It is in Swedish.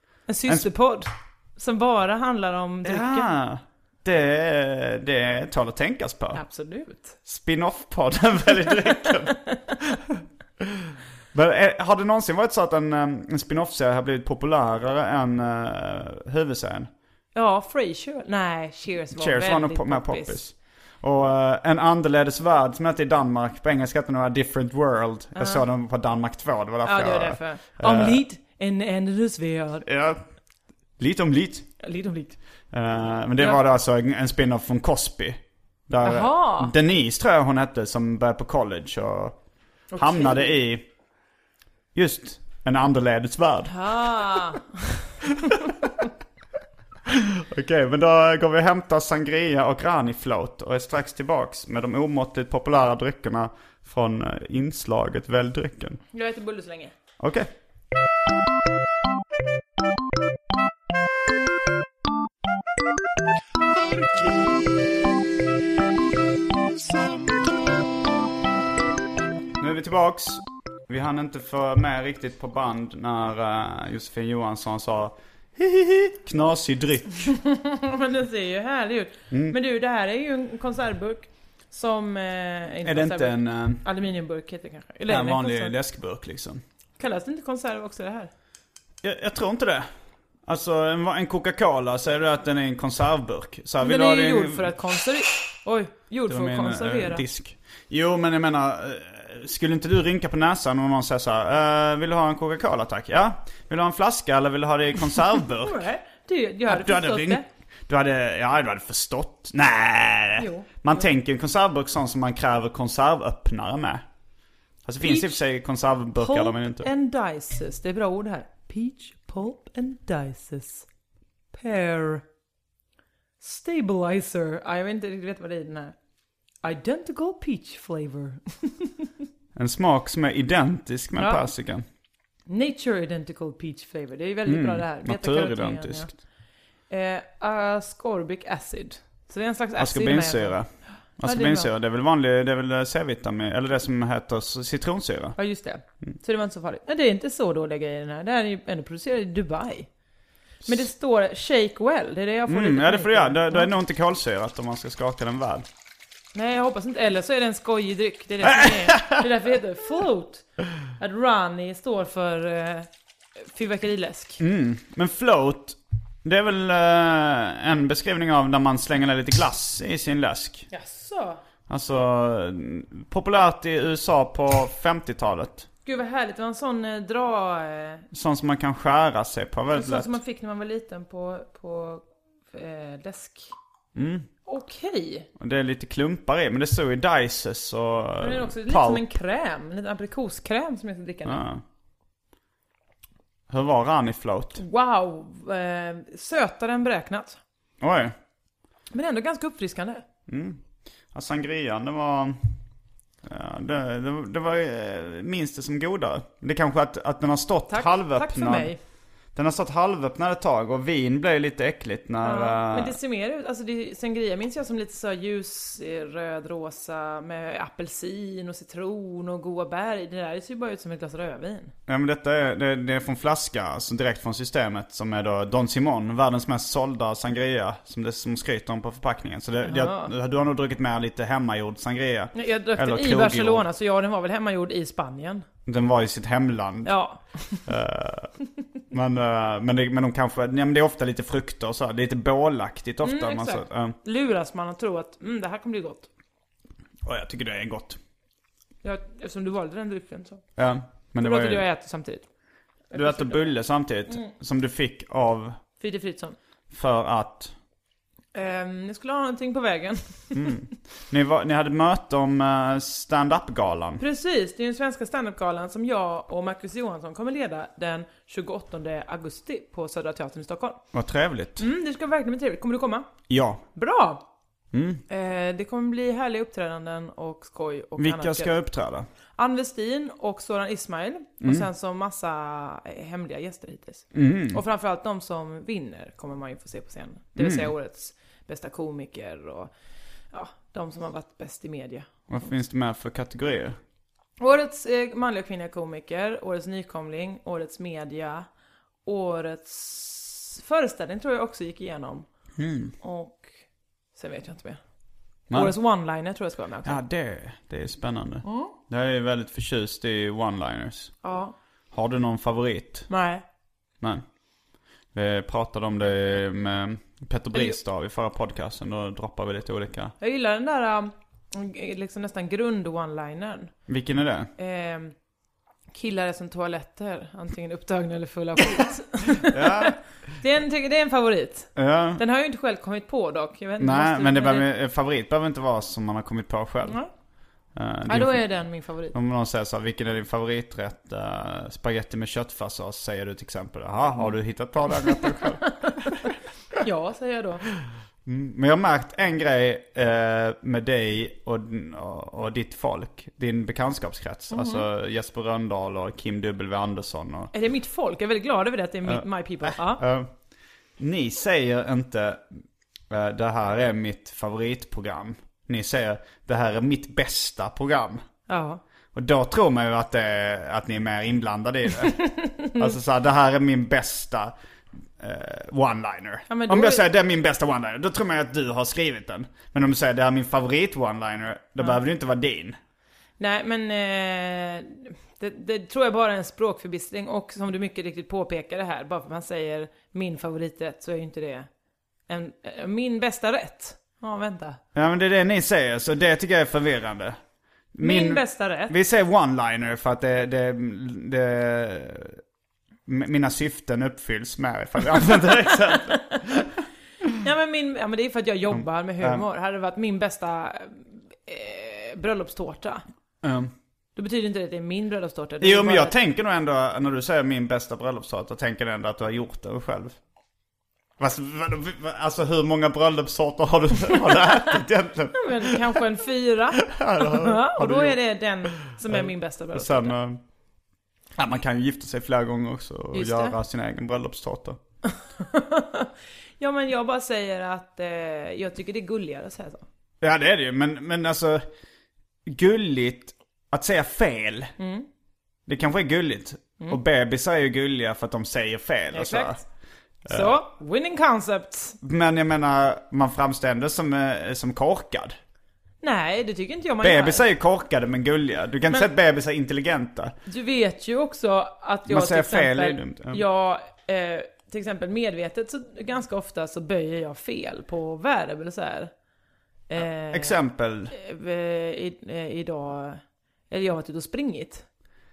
En systerpodd? Som bara handlar om drycken? Ja, det, är- det tål att tänkas på. Absolut. Spin-off-podden välj drycken. Men eh, har det någonsin varit så att en, eh, en spin-off-serie har blivit populärare än uh, huvudserien? Ja, Frasier. Nej, Cheers var Cheers var nog väldigt po- mer poppis. poppis. Och eh, en andelädes värld som hette i Danmark, på engelska hette den A different world. Jag såg den på Danmark 2, det var därför Ja, det jag... var därför. Eh. Om lit, en ändlös värld. Ja, lite om lite. Lite om lit. Eh, men det Ja. var då alltså en, en spin-off från Cosby. Där Jaha. Denise tror jag hon hette som började på college och hamnade i just en andelädes värld. Ah, Okej, men då går vi och hämtar sangria och Rani Float och är strax tillbaks med de omåttligt populära dryckerna från eh, inslaget Välj drycken. jag äter bulle så länge. Okej. Nu är vi tillbaks. Vi hann inte få med riktigt på band när eh, Josefin Johansson sa Hihihi, knasig dryck. Men den ser ju härlig ut. Mm. Men du, det här är ju en konservburk. Som... Eh, Är det inte en, eh, Aluminiumburk heter det kanske. Eller en vanlig konserv. läskburk liksom? Kallas det inte konserv också det här? Jag, jag tror inte det. Alltså en, va- en Coca-Cola, säger du att den är en konservburk? Så här, Men vill den du ha är ju din- gjord för att konservera. Oj, gjord till och för att med en, eh, konservera. disk. Jo men jag menar, eh, skulle inte du rynka på näsan om någon säger så här, eh, vill du ha en Coca-Cola tack? Ja. Vill du ha en flaska eller vill du ha det i konservburk? Nej, du, jag hade förstått rynk- det. Du hade, ja du hade förstått. Nej. Jo. Man tänker en konservburk sån som man kräver konservöppnare med. Alltså det finns i och för sig konservburkar, de är ju Pulp inte... and dices. Det är bra ord här. Peach, pulp and dices. Pear. Ah, Stabilizer. Ja, Jag vet inte riktigt vad det är i den här. Identical peach flavor. En smak som är identisk med Ja. persikan. Nature Identical Peach Flavor. Det är ju väldigt Mm, bra det här. Beta-karotenen, Naturidentiskt. Ja. Eh, ascorbic Acid. Så det är en slags acid med. Askorbinsyra. Askorbinsyra, det är väl vanlig, det är väl C-vitamin, eller det som heter c- citronsyra. Ja just det. Mm. Så det var inte så farligt. Nej det är inte så dåliga grejer den här. Det här är ju ändå producerad i Dubai. Men det står shake well. Det är det jag får Mm, lite ja det får du göra. panik Det, över. det är nog inte kolsyrat om man ska skaka den väl. Nej jag hoppas inte. Eller så är det en skojig dryck. Det är det som är. Det är därför det heter float. Att Rani står för eh, fyrverkeriläsk. Mm. Men float, det är väl eh, en beskrivning av när man slänger ner lite glass i sin läsk. Jaså? Alltså, eh, populärt i USA på 50-talet. Gud vad härligt. Det var en sån eh, dra... Eh, Sånt som man kan skära sig på väldigt sån lätt. som man fick när man var liten på, på eh, läsk. Mm. Okej. Och Det är lite klumpar i, men det står ju Dices och Men det är också lite Pulp. som en kräm. En liten aprikoskräm som jag ska dricka nu. Ja. Hur var Rani float? Wow, eh, sötare än beräknat. Oj. Men ändå ganska uppfriskande. Ja, sangrian, det var... Ja, det, det, det var eh, minst det som godare. Det är kanske att, att den har stått Tack, halvöppnad. tack för mig. Den har stått halvöppnad ett tag och vin blev ju lite äckligt när... eh, Men det ser mer ut, alltså det, sangria minns jag som lite så här ljus eh, röd, rosa med apelsin och citron och goda bär i. Det där ser ju bara ut som ett glas rödvin. Ja men detta är, det, det är från flaska, alltså direkt från systemet som är då Don Simon, världens mest sålda sangria som det som skryter om på förpackningen. Så det, jag, du har nog druckit med lite hemmagjord sangria. Nej, Jag drack Eller den i kroggjord. Barcelona, så ja den var väl hemmagjord i Spanien. Den var i sitt hemland. Ja, Men, eh, men, det, men de kanske, ja, men det är ofta lite frukter och så, här, lite bålaktigt ofta. Mm, man så, exakt. eh, luras man att tro att mm, det här kommer bli gott. och jag tycker det är gott. Jag, eftersom du valde den drycken så. Ja, men det Det var låter ju, jag äta samtidigt. du äter bulle samtidigt Mm. som du fick av Fide Fritzson. för att Um, jag skulle ha någonting på vägen. ni, var, ni hade möte om eh, stand-up-galan. Precis, det är den svenska standupgalan som jag och Marcus Johansson kommer leda den 28 augusti på Södra Teatern i Stockholm. Vad trevligt. Mm, det ska verkligen bli trevligt. Kommer du komma? Ja. Bra! Mm. Eh, det kommer bli härliga uppträdanden och skoj och Vilka annat ska kul. uppträda? Ann Westin och Soran Ismail. Mm. Och sen så massa eh, hemliga gäster hittills. Mm. Och framförallt de som vinner kommer man ju få se på scenen. Det vill säga årets bästa komiker och ja, de som har varit bäst i media. Vad finns det med för kategorier? Årets eh, manliga och kvinnliga komiker, årets nykomling, årets media, årets föreställning tror jag också gick igenom. Och sen vet jag inte mer. Hmm. Nej. Årets one-liner tror jag ska vara med också. Ja, det, det är spännande. Jag är väldigt förtjust i one-liners. Ja. Har du någon favorit? Nej. Nej. Vi pratade om det med Petter Bristav i förra podcasten. Då droppade vi lite olika. Jag gillar den där um, g- liksom nästan grund-one-linern. Vilken är det? Ehm, killar är som toaletter, antingen upptagna eller fulla av skit. det, är en, tycker- det är en favorit. Ja. Den har jag ju inte själv kommit på dock. Jag vet inte, Nej, måste- men det behöver, eh, favorit behöver inte vara som man har kommit på själv. Ja. Eh, Mm. Ja, din- då är den min favorit. Om någon säger så här, vilken är din favoriträtt? Uh, spaghetti med köttfärssås säger du till exempel. Jaha, har du hittat på den rätten själv? Ja, säger jag då. Men jag har märkt en grej eh, med dig och, och, och ditt folk. Din bekantskapskrets. Alltså Jesper Röndahl och Kim W Andersson. Och, Är det mitt folk? Jag är väldigt glad över det, att det är mitt, my people. Ja. eh, ni säger inte eh, det här är mitt favoritprogram. Ni säger det här är mitt bästa program. ja. Och då tror man ju att, det, är- att ni är mer inblandade i det. alltså så här, det här är min bästa eh, one-liner. Ja, men då om jag är- säger det är min bästa one-liner, då tror man ju att du har skrivit den. Men om du säger det här är min favorit one-liner, då behöver det ju inte vara din. Nej, men eh, det, det tror jag bara är en språkförbistring. Och som du mycket riktigt påpekade här, bara för att man säger min favoriträtt så är ju inte det en, eh, min bästa rätt. Ja, vänta. Ja men det är det ni säger, så det tycker jag är förvirrande. Min, bästa rätt. Vi säger one-liner för att det, det, det, m- mina syften uppfylls med ifall vi använder det exemplet. Ja, men min, Mm. ja, men det är för att jag jobbar med humor. Hade det varit min bästa eh, bröllopstårta, Mm. då betyder inte det att det är min bröllopstårta. Det är Jo men bara jag att- tänker nog ändå, när du säger min bästa bröllopsdag, då tänker jag ändå att du har gjort den själv. Fast, vad- vad- Alltså hur många bröllopssorter har du, har du ätit egentligen? Men kanske en fyra. och då är det den som är min bästa Och bröllopstårta. sen, eh, ja, man kan ju gifta sig flera gånger också och Just det. göra sin egen bröllopstårta. Ja men jag bara säger att eh, jag tycker det är gulligare att säga så. Ja det är det ju, men, men alltså gulligt att säga fel. Mm. Det kanske är gulligt. Och bebisar är ju gulliga för att de säger fel och så. Exakt. eh. Så, winning concept. Men jag menar, man framstår ändå som, eh, som korkad. Nej, det tycker inte jag man Bebisar gör. är ju korkade men gulliga. Du kan inte säga att bebisar är intelligenta. Du vet ju också att jag Man säger till fel, exempel, är det dumt. jag, eh, till exempel medvetet så ganska ofta så böjer jag fel på verb eller så här. Eh, Exempel. eh, i, eh, idag, eller jag har varit ute och springit.